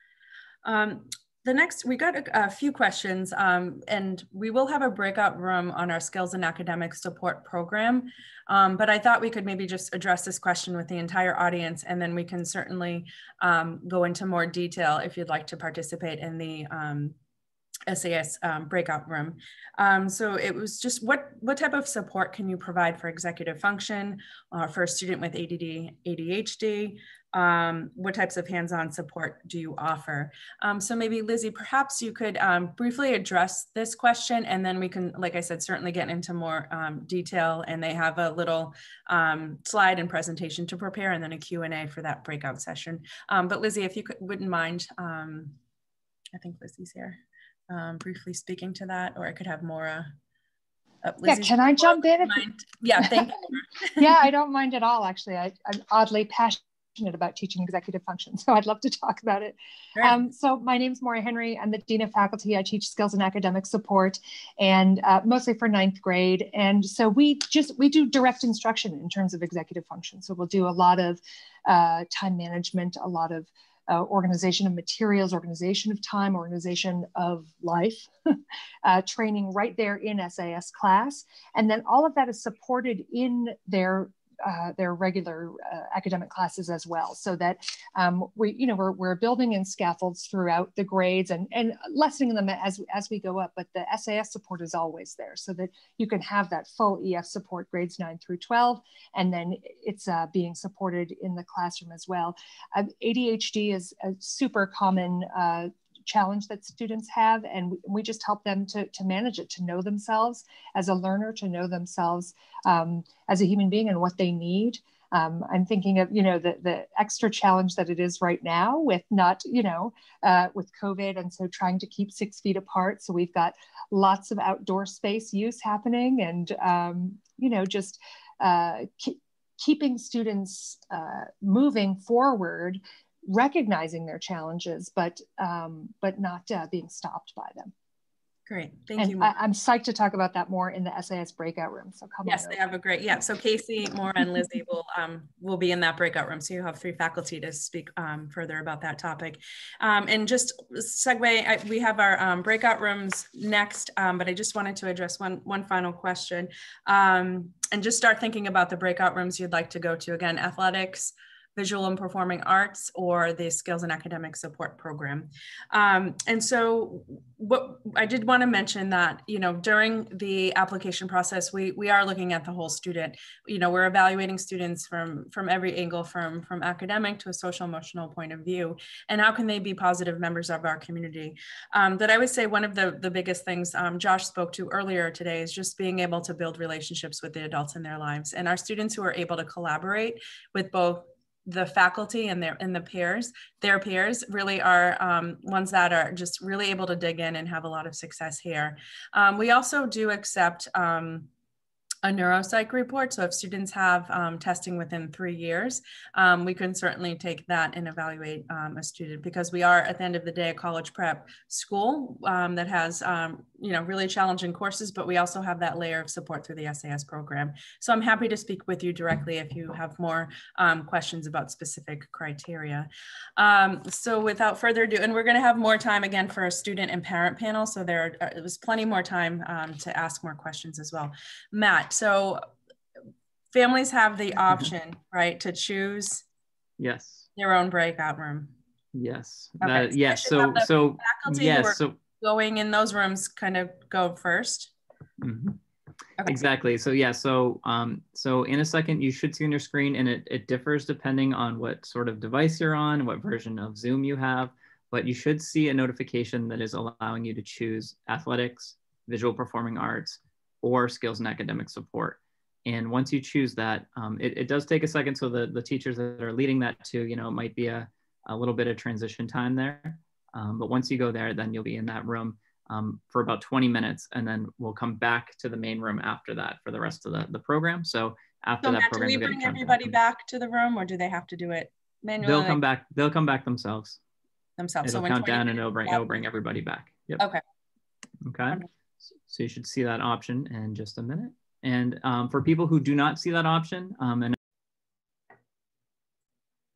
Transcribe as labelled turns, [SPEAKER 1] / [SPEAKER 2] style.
[SPEAKER 1] Um, the next, we got a, a few questions um, and we will have a breakout room on our skills and academic support program. Um, but I thought we could maybe just address this question with the entire audience and then we can certainly um, go into more detail if you'd like to participate in the SAS um, um, breakout room. Um, so it was just what, what type of support can you provide for executive function uh, for a student with ADD, ADHD? Um, what types of hands-on support do you offer? Um, so maybe Lizzie, perhaps you could um, briefly address this question and then we can, like I said, certainly get into more detail and they have a little slide and presentation to prepare and then a Q&A for that breakout session. but Lizzie, if you could, wouldn't mind, I think Lizzie's here um, briefly speaking to that, or I could have Maura.
[SPEAKER 2] Uh, yeah, can I jump in?
[SPEAKER 1] Yeah, thank
[SPEAKER 2] you. yeah, I don't mind at all. Actually, I, am oddly passionate about teaching executive function, so I'd love to talk about it. Sure. Um, so my name is Maura Henry. I'm the Dean of Faculty. I teach skills and academic support, and uh, mostly for ninth grade. And so we just we do direct instruction in terms of executive function. So we'll do a lot of uh, time management, a lot of uh, organization of materials, organization of time, organization of life, uh, training right there in SAS class. And then all of that is supported in their uh, their regular uh, academic classes as well. So that um, we you know we're, we're building in scaffolds throughout the grades and and lessening them as as we go up but the SAS support is always there so that you can have that full EF support grades 9 through 12 and then it's uh, being supported in the classroom as well. Um, ADHD is a super common uh, challenge that students have and we just help them to, to manage it to know themselves as a learner to know themselves um, as a human being and what they need. Um, i'm thinking of you know the, the extra challenge that it is right now with not you know uh, with covid and so trying to keep six feet apart. So we've got lots of outdoor space use happening and um, you know just uh, keeping students uh, moving forward recognizing their challenges, but um, but not uh, being stopped by them.
[SPEAKER 1] Great, thank
[SPEAKER 2] and
[SPEAKER 1] you.
[SPEAKER 2] I, am psyched to talk about that more in the SAS breakout room. So come
[SPEAKER 1] yes, they have a great yeah. So Casey, Maura, and Lizzie will um, will be in that breakout room. So you have three faculty to speak um, further about that topic. Um, and just segue, I, we have our um, breakout rooms next, um, but I just wanted to address one one final question um, and just start thinking about the breakout rooms you'd like to go to. Again, athletics visual and performing arts or the skills and academic support program. Um, and so what I did want to mention that, you know, during the application process, we, we are looking at the whole student, you know, we're evaluating students from, from every angle, from, from academic to a social emotional point of view, and how can they be positive members of our community. Um, that I would say one of the, the biggest things um, Josh spoke to earlier today is just being able to build relationships with the adults in their lives and our students who are able to collaborate with both the faculty and their and the peers their peers really are um, ones that are just really able to dig in and have a lot of success here. Um, we also do accept um, a neuropsych report. So if students have um, testing within three years, um, we can certainly take that and evaluate um, a student because we are at the end of the day a college prep school um, that has um, you know really challenging courses, but we also have that layer of support through the SAS program. So I'm happy to speak with you directly if you have more um, questions about specific criteria. so without further ado, and we're going to have more time again for a student and parent panel. So there, uh, was plenty more time to ask more questions as well. Matt, so families have the mm-hmm. option, right, to choose
[SPEAKER 3] yes
[SPEAKER 1] their own breakout room.
[SPEAKER 3] Yes. Okay. Uh, yes. So so yes. So
[SPEAKER 1] going in those rooms kind of go 1st
[SPEAKER 3] mm-hmm. okay. Exactly. So yeah. So um, so in a second, you should see on your screen, and it, it differs depending on what sort of device you're on, what version of Zoom you have. But you should see a notification that is allowing you to choose athletics, visual performing arts, or skills and academic support. And once you choose that, um, it, it, does take a second. So the, the teachers that are leading that too, you know, it might be a, a little bit of transition time there. Um, but once you go there, then you'll be in that room. um, for about 20 minutes, and then we'll come back to the main room after that for the rest of the, the program. So after
[SPEAKER 1] so
[SPEAKER 3] that
[SPEAKER 1] Matt,
[SPEAKER 3] program,
[SPEAKER 1] do we bring everybody back to the room, or do they have to do it manually?
[SPEAKER 3] They'll come back. They'll come back themselves.
[SPEAKER 1] Themselves.
[SPEAKER 3] It'll
[SPEAKER 1] so
[SPEAKER 3] count down, and it'll bring it'll bring everybody back. Yep.
[SPEAKER 1] Okay.
[SPEAKER 3] Okay. So you should see that option in just a minute. And um, for people who do not see that option, um, and